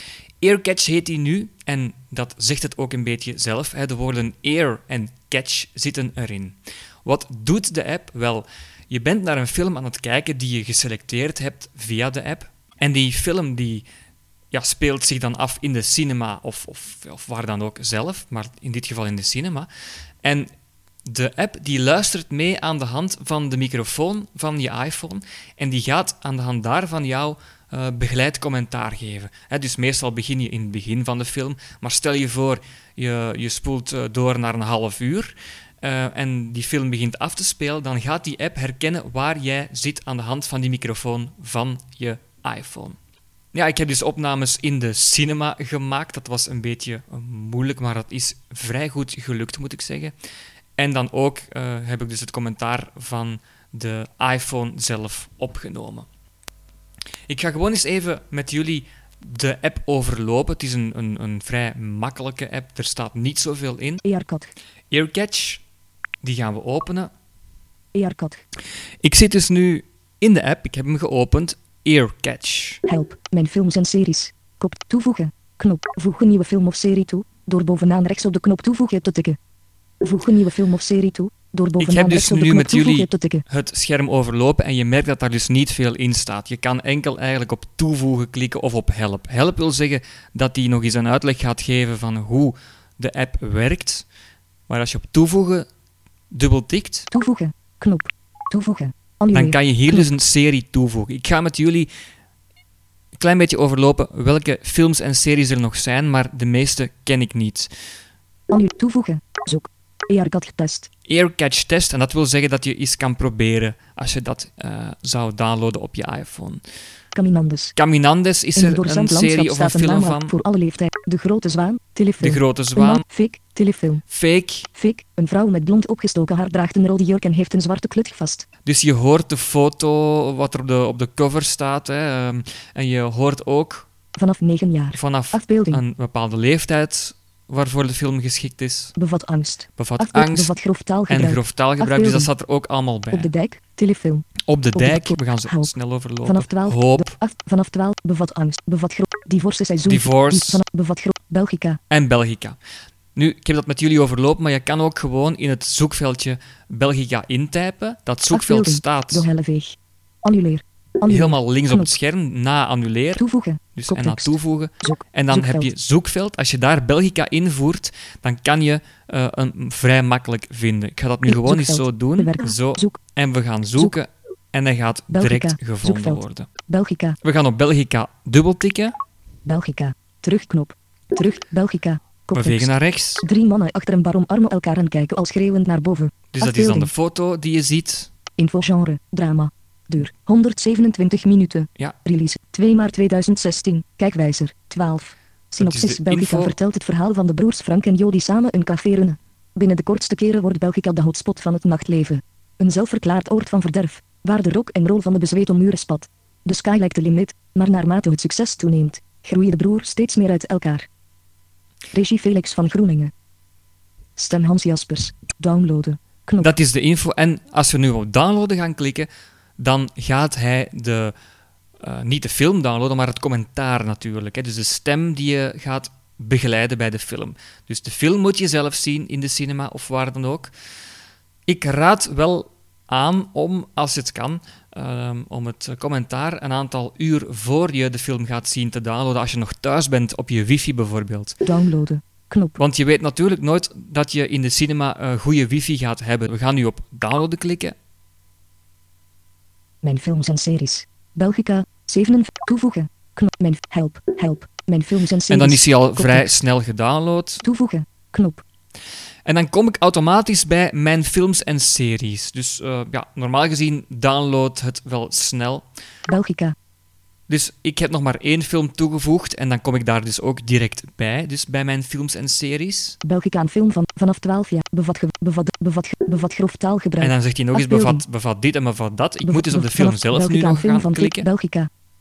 Earcatch heet die nu en dat zegt het ook een beetje zelf. De woorden ear en catch zitten erin. Wat doet de app? Wel, je bent naar een film aan het kijken die je geselecteerd hebt via de app. En die film die, ja, speelt zich dan af in de cinema of, of, of waar dan ook zelf, maar in dit geval in de cinema. En de app die luistert mee aan de hand van de microfoon van je iPhone en die gaat aan de hand daarvan jou uh, begeleid commentaar geven. dus meestal begin je in het begin van de film, maar stel je voor, je, je spoelt eh, door naar een half uur uh, en die film begint af te spelen, dan gaat die app herkennen waar jij zit aan de hand van die microfoon van je iPhone. Ja, ik heb dus opnames in de cinema gemaakt. Dat was een beetje moeilijk, maar dat is vrij goed gelukt, moet ik zeggen. En dan ook uh, heb ik dus het commentaar van de iPhone zelf opgenomen. Ik ga gewoon eens even met jullie de app overlopen. Het is een, een, een vrij makkelijke app. Er staat niet zoveel in. Earcat. Earcatch. Die gaan we openen. Earcat. Ik zit dus nu in de app. Ik heb hem geopend. Earcatch. Help. Mijn films en series. Kop toevoegen. Knop. Voeg een nieuwe film of serie toe. Door bovenaan rechts op de knop toevoegen te tikken. Voeg een nieuwe film of serie toe. Door bovenaan ik heb dus rechts op de nu knop met jullie toevoegen te tikken. het scherm overlopen en je merkt dat daar dus niet veel in staat. Je kan enkel eigenlijk op toevoegen klikken of op help. Help wil zeggen dat hij nog eens een uitleg gaat geven van hoe de app werkt. Maar als je op toevoegen dubbel tikt, Toevoegen. Knop. Toevoegen. dan Annuleer. kan je hier dus een serie toevoegen. Ik ga met jullie een klein beetje overlopen welke films en series er nog zijn, maar de meeste ken ik niet. Annu toevoegen. Zoek. Earcat getest. Earcatch test, en dat wil zeggen dat je eens kan proberen als je dat eh, zou downloaden op je iPhone. Caminandes. Caminandes is een er serie of een film van. voor alle leeftijden. De Grote Zwaan. Telefilm. De Grote Zwaan. Telefilm. Fake. Fake. Een vrouw met blond opgestoken haar draagt een rode jurk en heeft een zwarte klut vast. Dus je hoort de foto, wat er op de, op de cover staat. Hè, ehm, en je hoort ook Vanaf 9 jaar. vanaf Afbeelding. een bepaalde leeftijd waarvoor de film geschikt is. Bevat angst. Bevat Afbeeld angst bevat grof en taalgebruik. grof taalgebruik, dus dat staat er ook allemaal bij. Op de dijk. Telefilm. Op de dijk, we gaan ze Hoop. snel overlopen. Vanaf 12. Hoop af, vanaf 12. Bevat angst. Bevat grof. Divorce seizoen. Divorce. Vanaf, bevat grof. Belgica. en Belgica. Nu, ik heb dat met jullie overlopen, maar je kan ook gewoon in het zoekveldje Belgica intypen. Dat zoekveld staat. Annuleer. Helemaal links op het scherm, na annuleer. Toevoegen. Dus en na toevoegen. En dan heb je zoekveld. Als je daar Belgica invoert, dan kan je eh, een vrij makkelijk vinden. Ik ga dat nu gewoon eens zo doen. Zo. Zoek. En we gaan zoeken. En hij gaat direct gevonden worden. Belgica. We gaan op Belgica dubbeltikken. Belgica. Terugknop. Terug. Belgica. Vegen naar rechts. Drie mannen achter een bar omarmen elkaar en kijken al schreeuwend naar boven. Dus dat is dan de foto die je ziet. Infogenre. Drama. Duur. 127 minuten. Ja. Release. 2 maart 2016. Kijkwijzer. 12. Synopsis Belgica info. vertelt het verhaal van de broers Frank en Jody samen een café runnen. Binnen de kortste keren wordt Belgica de hotspot van het nachtleven. Een zelfverklaard oord van verderf, waar de rock en roll van de bezweten muren spat. De sky lijkt de limit, maar naarmate het succes toeneemt, groeien de broers steeds meer uit elkaar. Regie Felix van Groeningen. Stem Hans Jaspers. Downloaden. Dat is de info. En als we nu op downloaden gaan klikken, dan gaat hij de, eh, niet de film downloaden, maar het commentaar natuurlijk. Hè. Dus de stem die je gaat begeleiden bij de film. Dus de film moet je zelf zien in de cinema of waar dan ook. Ik raad wel aan om, als het kan, ehm, om het commentaar een aantal uur voor je de film gaat zien te downloaden, als je nog thuis bent op je wifi bijvoorbeeld. Downloaden. Knop. Want je weet natuurlijk nooit dat je in de cinema een goede wifi gaat hebben. We gaan nu op downloaden klikken. Mijn films en series. Belgica. 7. Toevoegen. Knop. Mijn help. Help. Mijn films en series. En dan is hij al vrij snel gedownload. Toevoegen. Knop. En dan kom ik automatisch bij mijn films en series. Dus eh, ja, normaal gezien download het wel snel. Belgica. Dus ik heb nog maar één film toegevoegd en dan kom ik daar dus ook direct bij. Dus bij mijn films en series. Belgica een film van vanaf 12 jaar. Bevat, ge- bevat, bevat, bevat grof taalgebruik. En dan zegt hij nog eens bevat, bevat dit en bevat dat. Ik Bevat- moet dus op de film zelf nu Belgica een nog film gaan van klikken. Belgica.